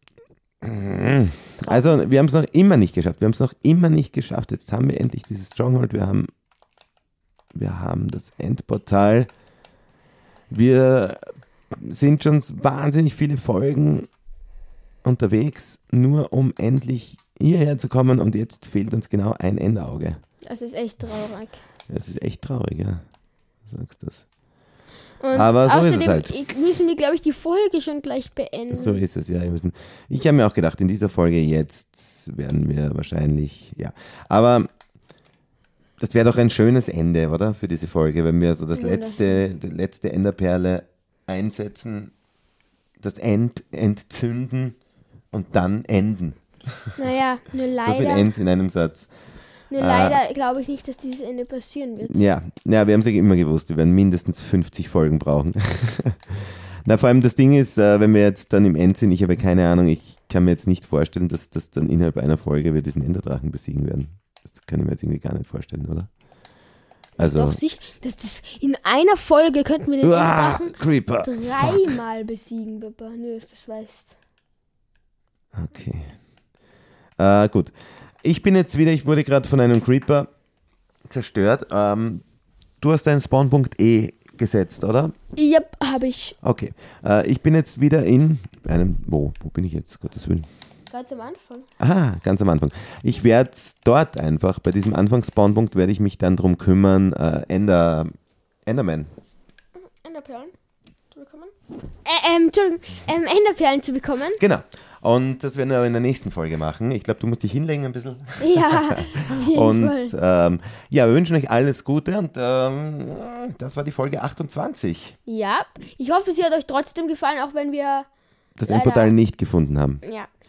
Also, wir haben es noch immer nicht geschafft. Wir haben es noch immer nicht geschafft. Jetzt haben wir endlich dieses Stronghold. Wir haben, wir haben das Endportal. Wir sind schon wahnsinnig viele Folgen unterwegs, nur um endlich hierher zu kommen. Und jetzt fehlt uns genau ein Endauge. Das ist echt traurig. Das ist echt traurig, ja. Du sagst das. Und Aber so ist es außerdem halt. i- müssen wir, glaube ich, die Folge schon gleich beenden. So ist es, ja. Wir müssen. Ich habe mir auch gedacht, in dieser Folge jetzt werden wir wahrscheinlich, ja. Aber das wäre doch ein schönes Ende, oder? Für diese Folge, wenn wir so das Wunderschön. letzte, die letzte Enderperle einsetzen, das End entzünden und dann enden. Naja, nur So viel Ah. leider, Ends in einem Satz. nur leider glaube ich nicht, dass dieses Ende passieren wird. Ja, ja wir haben es ja immer gewusst, wir werden mindestens 50 Folgen brauchen. Na, vor allem das Ding ist, äh, wenn wir jetzt dann im End sind, ich habe keine Ahnung, ich kann mir jetzt nicht vorstellen, dass das dann innerhalb einer Folge wir diesen Enderdrachen besiegen werden. Das kann ich mir jetzt irgendwie gar nicht vorstellen, oder? Also, Doch sicher, dass das in einer Folge könnten wir den uah, Drachen Ah, Creeper. Fuck. dreimal besiegen, Papa. Nur, dass du es weißt. Okay. Äh, gut. Ich bin jetzt wieder, ich wurde gerade von einem Creeper zerstört. Ähm, du hast deinen Spawnpunkt E gesetzt, oder? Yep, habe ich. Okay. Äh, ich bin jetzt wieder in einem. Wo? Wo bin ich jetzt? Gottes Willen. Ganz am Anfang. Ah, ganz am Anfang. Ich werde dort einfach, bei diesem Anfangsspawnpunkt, werde ich mich dann drum kümmern, äh, Ender, Enderman. Enderperlen zu bekommen? Äh, ähm, Entschuldigung, ähm, Enderperlen zu bekommen? Genau. Und das werden wir aber in der nächsten Folge machen. Ich glaube, du musst dich hinlegen ein bisschen. Ja, auf jeden Und Fall. ähm, ja, wir wünschen euch alles Gute und ähm, das war die Folge 28. Ja, ich hoffe, sie hat euch trotzdem gefallen, auch wenn wir, Das Leider. Endportal nicht gefunden haben. ja.